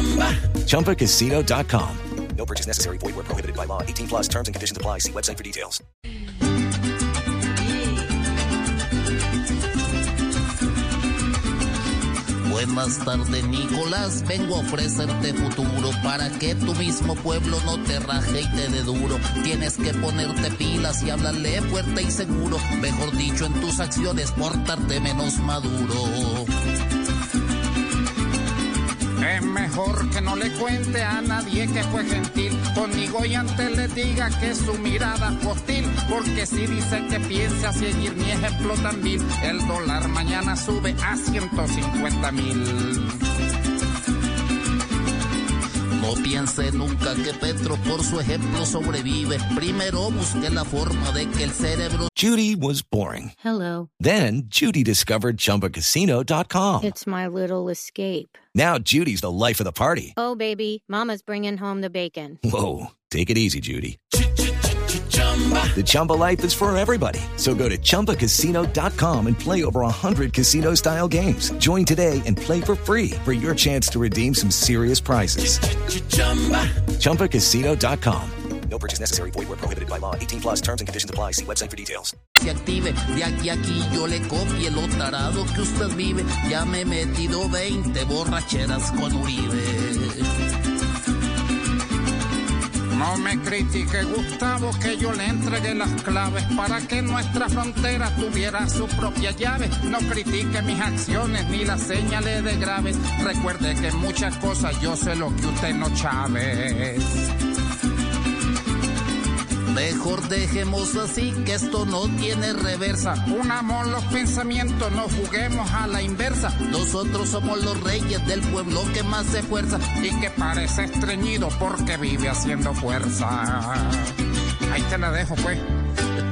ChumbaCasino.com. No purchase necessary. Void where prohibited by law. 18 plus terms and conditions apply. See website for details. Buenas tardes, Nicolás. Vengo a ofrecerte futuro para que tu mismo pueblo no te raje y te dé duro. Tienes que ponerte pilas y hablarle fuerte y seguro. Mejor dicho, en tus acciones, portarte menos maduro. Es mejor que no le cuente a nadie que fue gentil conmigo y antes le diga que su mirada es hostil, porque si dice que piensa seguir mi ejemplo también, el dólar mañana sube a 150 mil. No piense nunca que Petro por su ejemplo sobrevive. Primero busque la forma de que el cerebro Judy was boring. Hello. Then Judy discovered ChumbaCasino.com. It's my little escape. Now Judy's the life of the party. Oh, baby, Mama's bringing home the bacon. Whoa, take it easy, Judy. The Chumba life is for everybody. So go to ChumbaCasino.com and play over 100 casino style games. Join today and play for free for your chance to redeem some serious prizes. ChumbaCasino.com. No purchase necessary. Void where prohibited by law. 18 plus terms and conditions apply. See website for details. se active. De aquí a aquí yo le copie lo tarado que usted vive. Ya me he metido 20 borracheras con Uribe. No me critique, Gustavo, que yo le entregué las claves para que nuestra frontera tuviera su propia llave. No critique mis acciones ni las señales de graves. Recuerde que en muchas cosas yo sé lo que usted no sabe. Mejor dejemos así que esto no tiene reversa. Unamos los pensamientos, no juguemos a la inversa. Nosotros somos los reyes del pueblo que más se esfuerza. y que parece estreñido porque vive haciendo fuerza. Ahí te la dejo, pues.